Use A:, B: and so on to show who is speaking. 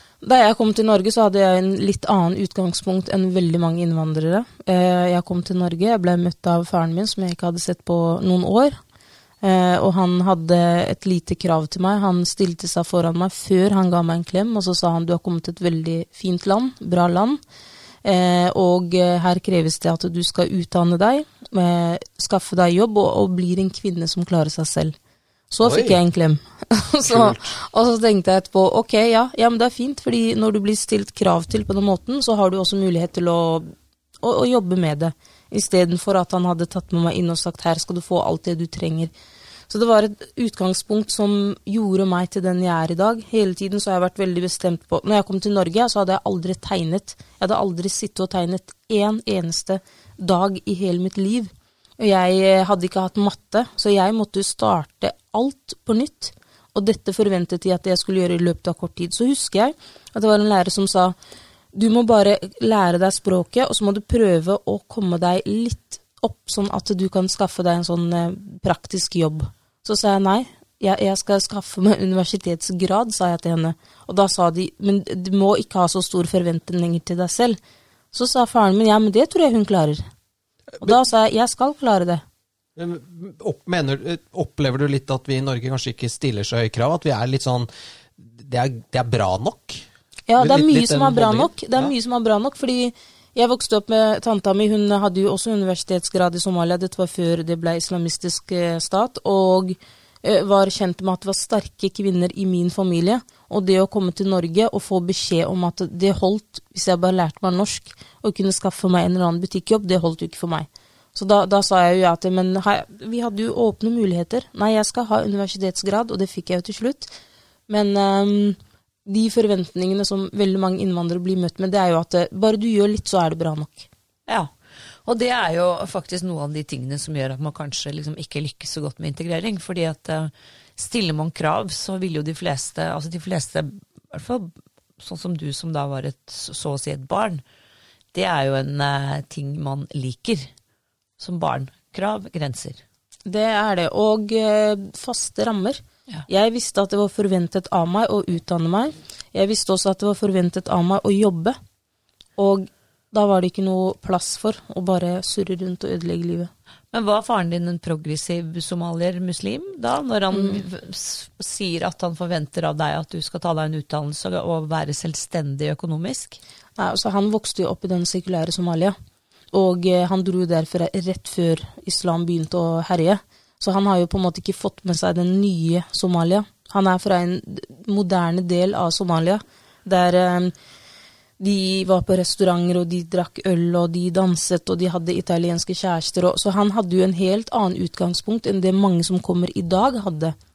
A: Da jeg kom til Norge, så hadde jeg en litt annen utgangspunkt enn veldig mange innvandrere. Eh, Jeg kom til Norge, jeg ble møtt av faren min, som jeg ikke hadde sett på noen år. Eh, Og han hadde et lite krav til meg. Han stilte seg foran meg før han ga meg en klem, og så sa han du har kommet til et veldig fint land, bra land. Eh, Og her kreves det at du skal utdanne deg, skaffe deg jobb og, og blir en kvinne som klarer seg selv. Så
B: Oi.
A: fikk jeg en klem. så, og så tenkte jeg etterpå ok, ja, ja, men det er fint, fordi når du blir stilt krav til på den måten, så har du også mulighet til å, å, å jobbe med det. Istedenfor at han hadde tatt med meg inn og sagt her skal du få alt det du trenger. Så det var et utgangspunkt som gjorde meg til den jeg er i dag. Hele tiden så har jeg vært veldig bestemt på Når jeg kom til Norge, så hadde jeg aldri tegnet. Jeg hadde aldri sittet og tegnet én eneste dag i hele mitt liv. Og jeg eh, hadde ikke hatt matte, så jeg måtte starte alt på nytt. Og dette forventet de at jeg skulle gjøre i løpet av kort tid. Så husker jeg at det var en lærer som sa du må bare lære deg språket, og så må du prøve å komme deg litt opp, sånn at du kan skaffe deg en sånn eh, praktisk jobb. Så sa jeg nei, jeg, jeg skal skaffe meg universitetsgrad, sa jeg til henne. Og da sa de men du må ikke ha så stor forventninger til deg selv. Så sa faren min ja, men det tror jeg hun klarer. Og da sa jeg jeg skal klare det.
B: Mener, opplever du litt at vi i Norge kanskje ikke stiller så høye krav? At vi er litt sånn Det er, det er bra nok?
A: Ja, det er mye
B: litt
A: som er bra nok. Det er
B: Ja.
A: mye som er bra nok, fordi jeg vokste opp med tanta mi. Hun hadde jo også universitetsgrad i Somalia. Dette var før det ble islamistisk eh, stat. Og eh, var kjent med at det var sterke kvinner i min familie. Og det å komme til Norge og få beskjed om at det holdt, hvis jeg bare lærte meg norsk og kunne skaffe meg en eller annen butikkjobb, det holdt jo ikke for meg. Så da, da sa jeg jo ja til, men hei, vi hadde jo åpne muligheter. Nei, jeg skal ha universitetsgrad, og det fikk jeg jo til slutt. Men um, de forventningene som veldig mange innvandrere blir møtt med, det er jo at eh, bare du gjør litt, så er det bra nok.
C: Ja. Og det er jo faktisk noen av de tingene som gjør at man kanskje liksom ikke lykkes så godt med integrering. Fordi at eh, stiller man krav, så vil jo de fleste, altså de fleste, i hvert fall sånn som du som da var et, så å si et barn, det er jo en eh, ting man liker som barn. Krav, grenser.
A: Det er det. Og eh, faste rammer.
C: Ja.
A: Jeg visste at det var forventet av meg å utdanne meg. Jeg visste også at det var forventet av meg å jobbe. Og da var det ikke noe plass for å bare surre rundt og ødelegge livet.
C: Men var faren din en progressiv somalier, muslim, da? Når han
A: Mm.
C: sier at han forventer av deg at du skal ta deg en utdannelse og være selvstendig økonomisk?
A: Nei, altså Han vokste jo opp i den sekulære Somalia. Og eh, han dro derfra rett før islam begynte å herje. Så han har jo på en måte ikke fått med seg den nye Somalia. Han er fra en moderne del av Somalia, der eh, de var på restauranter, og de drakk øl, og de danset, og de hadde italienske kjærester. Så han hadde jo en helt annen utgangspunkt enn det mange som kommer i dag, hadde.